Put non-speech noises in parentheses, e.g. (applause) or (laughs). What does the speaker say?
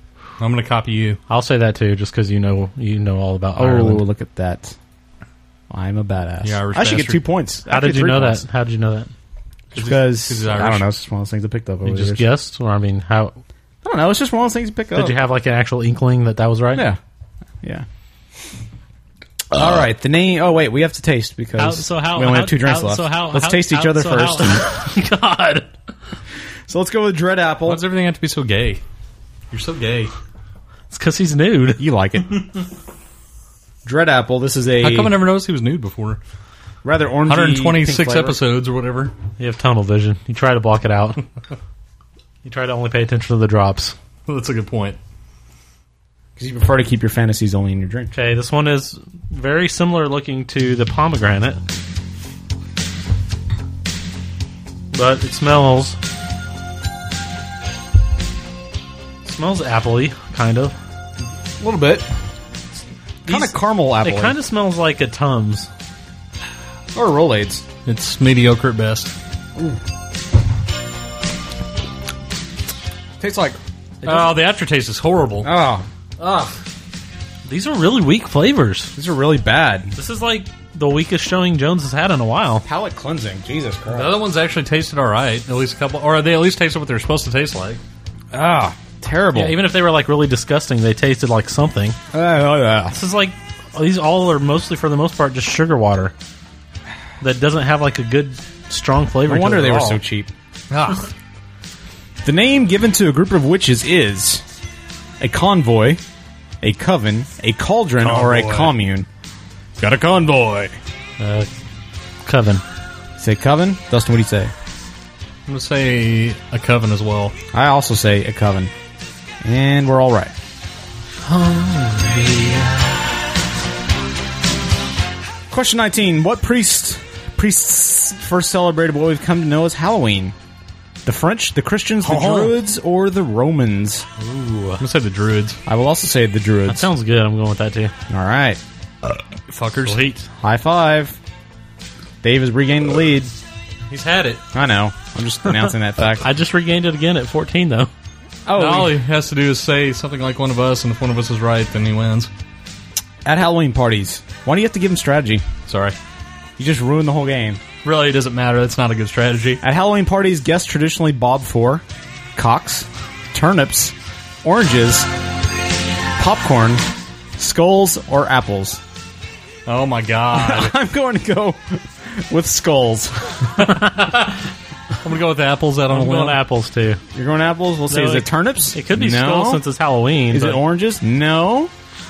I'm going to copy you. I'll say that too, just because you know you know all about Oh, Ireland. look at that. I'm a badass. You Irish I should get bastard. two points. How did you know that? How did you know that? Because, he's Irish. I don't know, it's just one of those things I picked up over You the just years. guessed, or I mean, how I don't know, it's just one of those things I picked up. did you have like an actual inkling that that was right? Yeah. Yeah. All right, the name. Oh wait, we have to taste because How- so how- we only how- have two drinks how- left. so how- let's how- taste each how- other so how- first. (laughs) God. so let's go with dread apple. Why does everything have to be so gay? You're so gay. It's because he's nude. (laughs) You like it? dread apple. This is a How come I never noticed he was nude before? rather orangey. 126 pink flavor. episodes or whatever. (laughs) You have tunnel vision. You try to block it out. (laughs) you try to only pay attention to the drops. Well, that's a good point. Because you prefer to keep your fantasies only in your drink. Okay, this one is very similar looking to the pomegranate, but it smells smells appley, kind of. A little bit, kind of These- caramel apple, It kind of smells like a Tums. or Rolades. It's mediocre at best. Tastes like Oh, the aftertaste is horrible. oh, These are really weak flavors. these are really bad. This is like the weakest showing Jones has had in a while. Palate cleansing, Jesus The Christ! other ones actually tasted all right, at least a couple, or they at least tasted what they're supposed to taste like. Ah, terrible. Yeah, even if they were like really disgusting, they tasted like something. Ah, This is like these all are mostly for the most part just sugar water that doesn't have like a good strong flavor. no to wonder it they at were all. so cheap. Ah, The name given to a group of witches is a convoy, a coven, a cauldron, or a Convoy. commune. Got a convoy. Uh, Coven. Say coven. Dustin, what do you say? I'm gonna say a coven as well. I also say a coven. And we're all right. Question 19. What priest priests first celebrated what we've come to know as Halloween? The French, the Christians, the Oh. Druids, or the Romans? I'm gonna say the druids. I will also say the That Druids. All sounds good. I'm going with that too. right. Fuckers. High five. Dave has regained the lead. He's had it. I know. I'm just announcing that fact. I just regained it again at 14 though. oh, All he has to do is say something like one of us, and if one of us is right, then he wins. at Halloween parties. Why do you have to give him strategy? Sorry. You just ruined the whole game. Really, it doesn't matter. That's not a good strategy. At Halloween parties, guests traditionally bob for cocks, turnips, oranges, popcorn, skulls, or apples. Oh my god. (laughs) I'm going to go with skulls. I'm gonna go with the apples out on I'm a going limb. apples too. You're going apples? We'll see. No, Is it it- turnips? It could be no. skulls since it's Halloween. Is it but- oranges? No.